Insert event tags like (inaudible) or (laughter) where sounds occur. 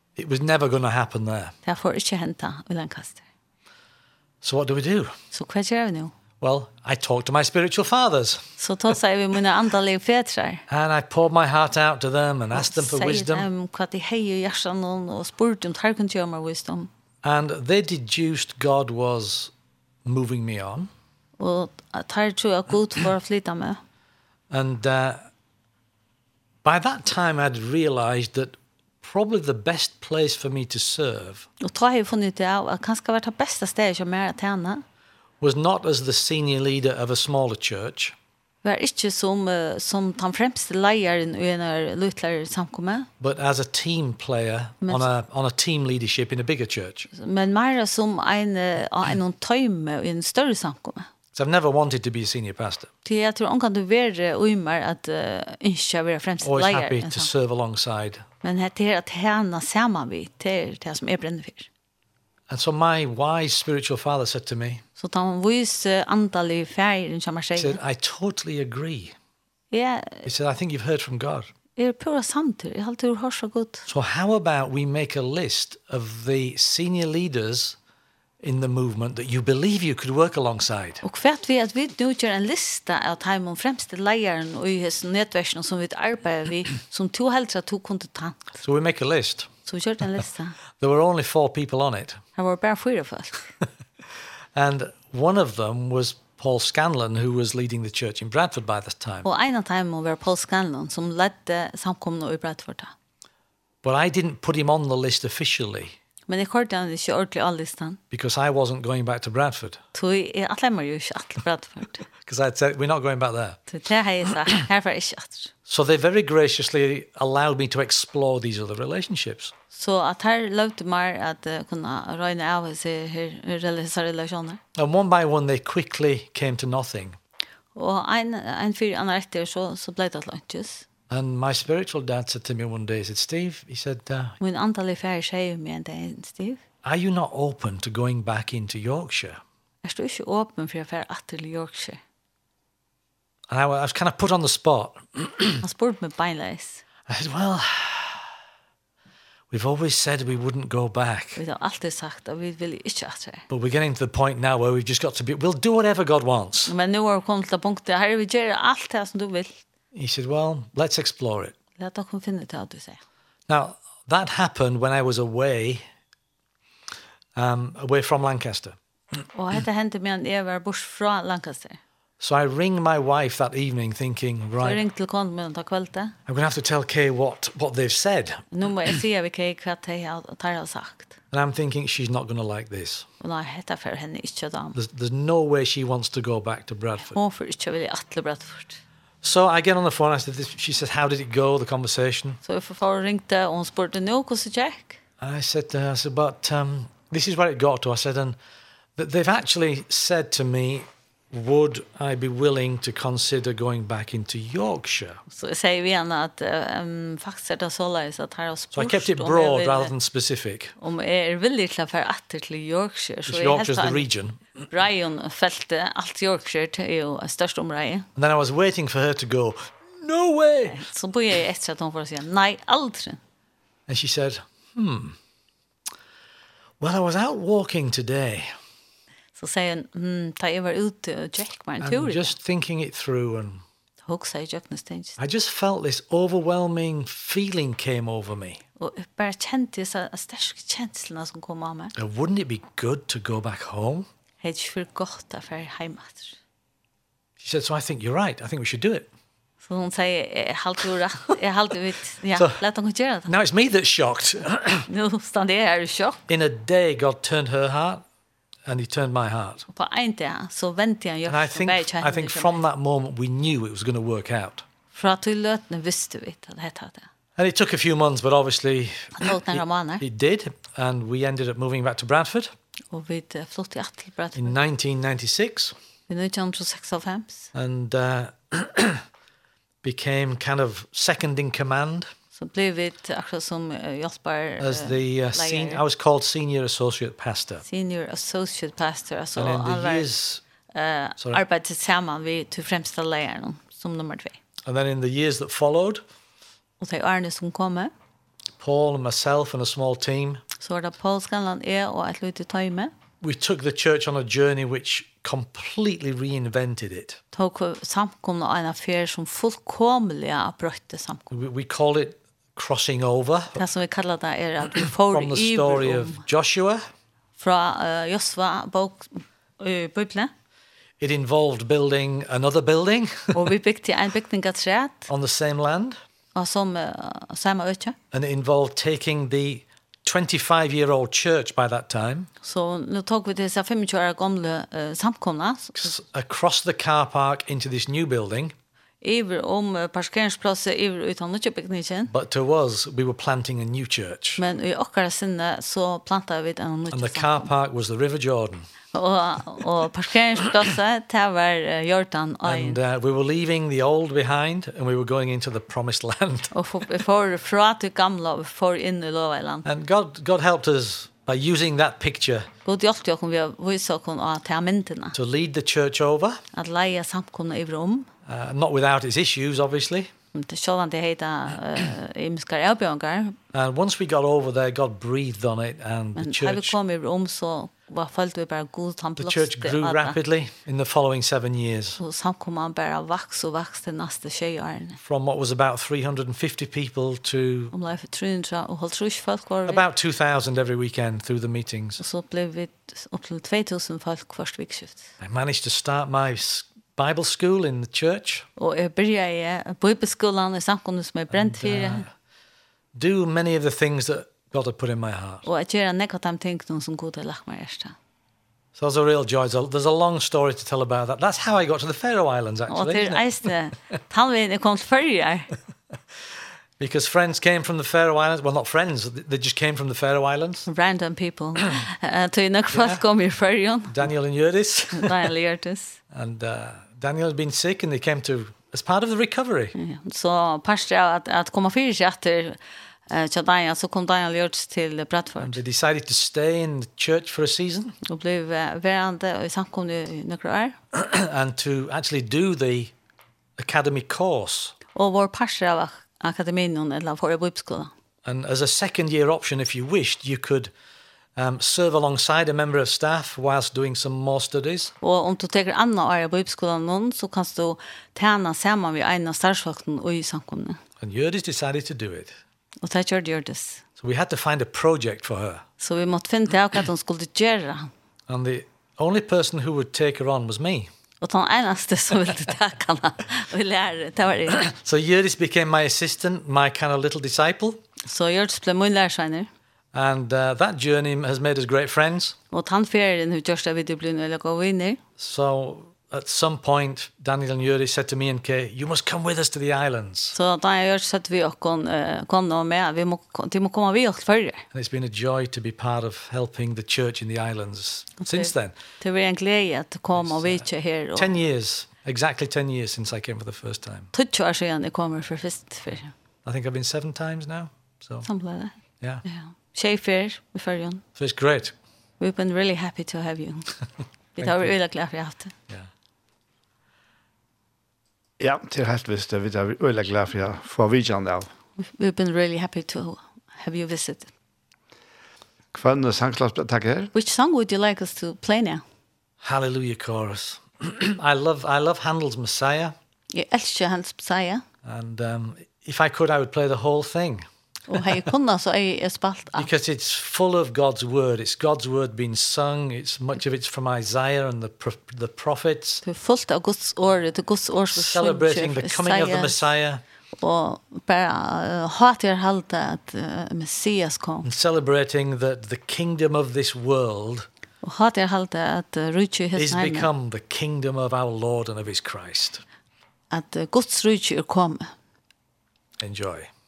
It was never going to happen there. det här får inte hända i Lancaster. So what do we do? Så vad gör vi nu? Well, I talked to my spiritual fathers Så då säger vi mina andaliga fädrar. and I poured my heart out to them and asked them for Säger wisdom. dem vad de hejer i hjärtan någon och spurt om tar kunde göra mer wisdom. And they deduced God was moving me on. Och tar tror jag god för att flytta med. And uh, by that time, I'd realized that probably the best place for me to serve Och då har jag funnit det av att kanske vart det bästa stedet som är att tjäna. was not as the senior leader of a smaller church, Var inte som, eh, som den främste lejaren i en av lutlare samkommet, but as a team player Men- on a, on a team leadership in a bigger church. men mer som en, eh, av en någon töjme i en större samkommet. So I've never wanted to be a senior pastor. Till jag tror hon kan du vara uimar att uh, inte vara främst Always lejare. happy i en to sam- serve alongside. Men er det här att tjäna samman vid, det är det som jag bränner för. And so my wise spiritual father said to me, Så de vise antallet färger som man he said, säger. I totally agree. Jag He said, I think you've heard from God. är pura samtidigt. Jag har alltid hört så gott. So how about we make a list of the senior leaders in the movement that you believe you could work alongside. Og hvert vi at vi nu gjør en lista av Taimon fremste leieren og i hans nettversen som vi arbeider vi, som to helst at to kunne ta. So we make a list. Så vi gjør en lista. There were only four people on it. Her var bare fyra folk. And one of them was Paul Scanlon, who was leading the church in Bradford by this time. Og en av Taimon var Paul Scanlon som ledde samkomne i Bradford. But I didn't put him on the list officially Men jeg hørte han ikke ordentlig av listan. because I wasn't going back to Bradford. Så jeg atlemmer jo ikke atle Bradford. Because I'd said, we're not going back there. Så det har jeg sagt, her var jeg ikke atle. So they very graciously allowed me to explore these other relationships. Så at her løpte meg at uh, kunne røyne av seg her religiøse relasjoner. And one by one, they quickly came to nothing. Og en, en fyr annen etter så, så ble det lønnes. And my spiritual dad said to me one day, he said, Steve, he said, uh, Min er antallig færre sier med en dag, Stiv. are you not open to going back into Yorkshire? Jeg står ikke åpen for å færre atter til Yorkshire. And I wa- I was kind of put on the spot. Han spurte meg beinleis. I said, well, we've always said we wouldn't go back. Vi har alltid sagt at vi vil ikke atter. But we're getting to the point now where we've just got to be, we'll do whatever God wants. Men nå har vi kommet til punktet, her vi gjør alt det som du vil. He said, well, let's explore it. La dere finne til hva du sier. Now, that happened when I was away, um, away from Lancaster. Og dette hendte medan jeg var bort fra Lancaster. So I ring my wife that evening thinking, Så jeg right, ringte til konen min og takk kveldet. I'm going to have to tell Kay what, what they've said. Nå må jeg si at vi kan hva de har de har sagt. And I'm thinking, she's not going to like this. Og nei, dette for henne ikke da. There's, there's no way she wants to go back to Bradford. Hun får ikke vilja atle Bradford. So I get on the phone. I said, this, she says, how did it go, the conversation? Så jeg får få ringte, og hun spurte nå hvordan det gikk. I said, uh, I said, but um, this is where it got to. I said, and th- they've actually said to me, would I be willing to consider going back into Yorkshire? Så jeg sier vi henne at um, faktisk er det så løs at her har So I spurt kept it om broad jeg rather vil, than specific. om jeg er villig til å fære atter til Yorkshire. Så Because jeg Yorkshire's helt the an region. Brian feltet alt Yorkshire til jo størst omreie. And then I was waiting for her to go, no way. Så bor jeg etter at hun får si nei, aldri. And she said, hmm. Well, I was out walking today. Så sier hun, mm, da jeg var ute og gikk meg en tur. I'm i dag, just thinking it through and Hun sier Jøknes Tengs. I just felt this overwhelming feeling came over me. Og jeg bare kjente disse største kjenslene som kom av meg. Uh, Wouldn't it be good to go back home? Jeg er ikke for godt å fære hjemme etter. She said, so I think you're right. I think we should do it. Så hun sier, jeg halte jo rett, jeg halte jo ut, ja, Så- la dem gjøre det. Now it's me that's shocked. (clears throat) Nå stand jeg her i sjokk. In a day, God turned her heart and he turned my heart. På en dag, så venter jeg And I gjør think, I think from that moment, we knew it was going to work out. Fra til løtene visste vi at det hette det. And it took a few months, but obviously Han holdt en romaner, it did. And we ended up moving back to Bradford og vi eh, flyttet i Attelbrød in 1996 i 1956. and uh, (clears throat) became kind of second in command Så ble vi et akkurat som eh, hjelper as eh, the uh, sen- leier. I was called senior associate pastor. senior associate pastor, altså And in han the var years, sorry. arbeidet sammen vi til fremste leieren som nummer tve. and then in the years that followed, Og det er Arne som kommer, Paul and myself and a small team, så var det Paul Scanland E og et lite tøyme, we took the church on a journey which completely reinvented it. tok samkomne av en affær som fullkomlig har brøtte samkomne. We, we called it crossing over Det som vi kallar det er at (clears throat) vi får from the i story om of Joshua. fra uh, Josva bok uh, Bibelen, It involved building another building (laughs) og vi bygde en bygning av træt, on the same land, og som uh, samme øtje. and it involved taking the 25 year old church by that time Så nå tok vi disse 25 år gamle uh, samkomne, s- across the car park into this new building. iver om eh, parkeringsplasser, iver utan nødvendig bygningen. But to us, we were planting a new church. Men i okkara sinne så plantet vi en And the nødvendig car park was the River Jordan. Og, og parkeringsplasser, det var eh, Jordan And Øyen. uh, we were leaving the old behind and we were going into the promised (laughs) land. Og for- vi får fra til gamle, og vi får inn i Lovailand. And God, God helped us by using that picture God hjelpte jo vi å vise oss av til myndene. to lead the church over, At leie samkomne i rom, uh, not without its issues, obviously. det sjálv han det er heita eh, imskar erbjørngar, And once we got over there, God breathed on it, and the men her vi church, kom i rom så um, var følte vi bare god, han the church blåste grew alle. rapidly in the following seven years. Så samkommer han bare vaks og vaks til neste tjej årene. From what was about 350 people to Om lai for 300 og holdt trus folk var vi, about 2,000 every weekend through the meetings. og så ble vi opp til 2000 folk først vikskift. I managed to start my s- Bible school in the church, Og eh, jeg begynte i bibelskolen i samkommet som jeg brent for, do many of the things that God had put in my heart. og jeg gjør nekka dem tingene som god har er lagt meg hjertet. So it was a real joy. There's a- There's a long story to tell about that. That's how I got to the Faroe Islands, Og actually. til isn't it? eisene, tannveien jeg kom er til (laughs) førre, Because friends came from the Faroe Islands. Well, not friends, th- they just came from the Faroe Islands. random people, Eh, til nok folk kom i førre, (laughs) Daniel and Yurdis. da jeg lærte oss. (laughs) And uh, Daniel had been sick, and they came to as part of the recovery. Så parster av at, at komme fire seg etter eh, til Daniel, så kom Daniel Gjørts til Bradford, They decided to stay in the church for a season og ble eh, værende og i samkommet i noen år. and to actually do the academy course. Og vår parster av ak- akademien, eller for i bibelskolen. And as a second year option, if you wished, you could um, serve alongside a member of staff whilst doing some more studies. Og um om du teker andre år i bibelskolen noen, så kan du tjene sammen med en av startsvakten og i samkommet. And Yurdis decided to do it. Og det gjør det gjørtes. So we had to find a project for her. Så vi måtte finne til hva de skulle gjøre. And the only person who would take her on was me. Og den eneste som ville takke henne og lære, det var det. So Yurdis became my assistant, my kind of little disciple. Så Gjørts ble min lærersveiner. And uh, that journey has made us great friends. Og den ferien hun gjørst av video ble nødvendig å gå inn i. So at some point, Daniel and Yuri said to me and Kay, you must come with us to the islands. Så da jeg gjørst sett vi og kon, uh, kon og med, vi må, de må komme vi og følge. And it's been a joy to be part of helping the church in the islands since then. Det var en glede at komme og vi ikke her. Og 10 years, exactly 10 years since I came for the first time. 20 år siden er jeg kommer for først for I think I've been seven times now. So, samlet det. yeah. Ja. Schaefer i følgen. So it's great. We've been really happy to have (laughs) you. Vi tar Thank you. veldig glad for at jeg har haft det. Yeah. Ja, til helt visst, jeg vet jeg er øyelig glad for jeg får vidjan av. We've been really happy to have you visit. Kvann sangklass ble takk er her. Which song would you like us to play now? Hallelujah chorus. (clears throat) I love I love Handel's Messiah Jeg elsker hans Psaia, and um, if I could I would play the whole thing og har jeg kunnet, så er jeg (laughs) spalt av. because it's full of God's word. It's God's word being sung. It's much of it's from Isaiah and the pro- the prophets. Du er fullt av Guds år, det er Guds år som celebrating the coming of the Messiah Og bare uh, hat jeg halte at uh, Messias kom. and celebrating that the kingdom of this world Og hat jeg halte at uh, Rydtje is hos hjemme, become the kingdom of our Lord and of his Christ. at uh, Guds Rydtje er kommet. Enjoy.